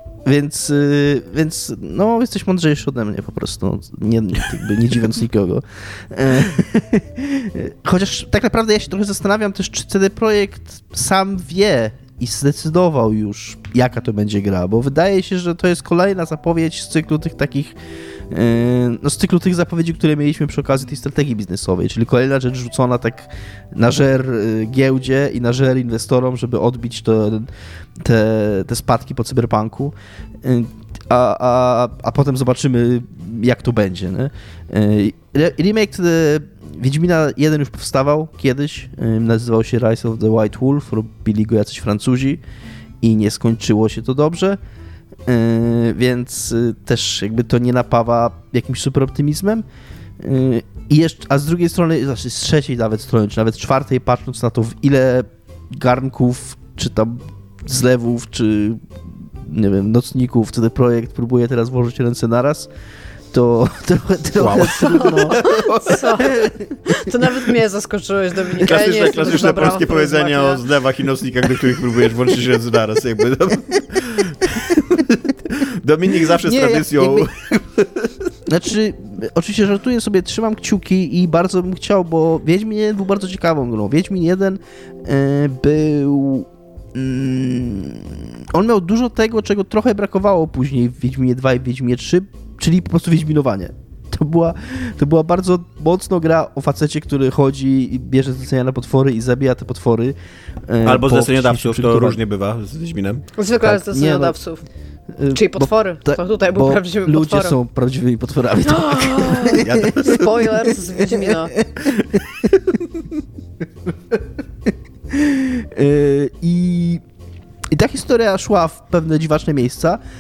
Więc, y, więc no, jesteś mądrzejszy ode mnie po prostu, nie, nie, jakby nie dziwiąc nikogo. E, Chociaż tak naprawdę ja się trochę zastanawiam też, czy CD Projekt sam wie i zdecydował już, jaka to będzie gra, bo wydaje się, że to jest kolejna zapowiedź z cyklu tych takich no z cyklu tych zapowiedzi, które mieliśmy przy okazji tej strategii biznesowej, czyli kolejna rzecz rzucona tak na żer y, giełdzie i na żer inwestorom, żeby odbić to, te, te spadki po cyberpunku, Y, a, a, a potem zobaczymy, jak to będzie. Nie? Y, re- Remake y, Wiedźmina 1 już powstawał kiedyś, nazywał się Rise of the White Wolf, robili go jacyś Francuzi i nie skończyło się to dobrze. Yy, więc y, też jakby to nie napawa jakimś super optymizmem. Yy, I jeszcze, a z drugiej strony, znaczy z trzeciej nawet strony, czy nawet czwartej, patrząc na to, w ile garnków, czy tam zlewów, czy nie wiem, nocników, CD Projekt próbuje teraz włożyć ręce naraz, to trochę, trochę Wow. trudno. Co? To nawet mnie zaskoczyłeś, Dominika. ja Klasyczne, jestem klasyczne polskie powiedzenie o zlewach i nocnikach, do których próbujesz włączyć ręce naraz. Jakby. Dominik zawsze z Nie, tradycją... jakby- Znaczy, oczywiście żartuję sobie, trzymam kciuki i bardzo bym chciał, bo Wiedźmin 1 był bardzo ciekawą grą. Wiedźmin 1 e, był... Mm, on miał dużo tego, czego trochę brakowało później w Wiedźminie 2 i Wiedźminie 3, czyli po prostu Wiedźminowanie. To była, to była bardzo mocno gra o facecie, który chodzi i bierze zlecenia na potwory i zabija te potwory. e, Albo po zleceniodawców, to różnie bywa z Wiedźminem. Zwykle Tak, tak, no, zleceniodawców. E, Czyli bo- potwory. ta- to tutaj był bo prawdziwym ludzie potworem. są prawdziwymi potworami. To Ja też. Spoilers z Wiedźmina. Yy, I, I ta historia szła w pewne dziwaczne miejsca.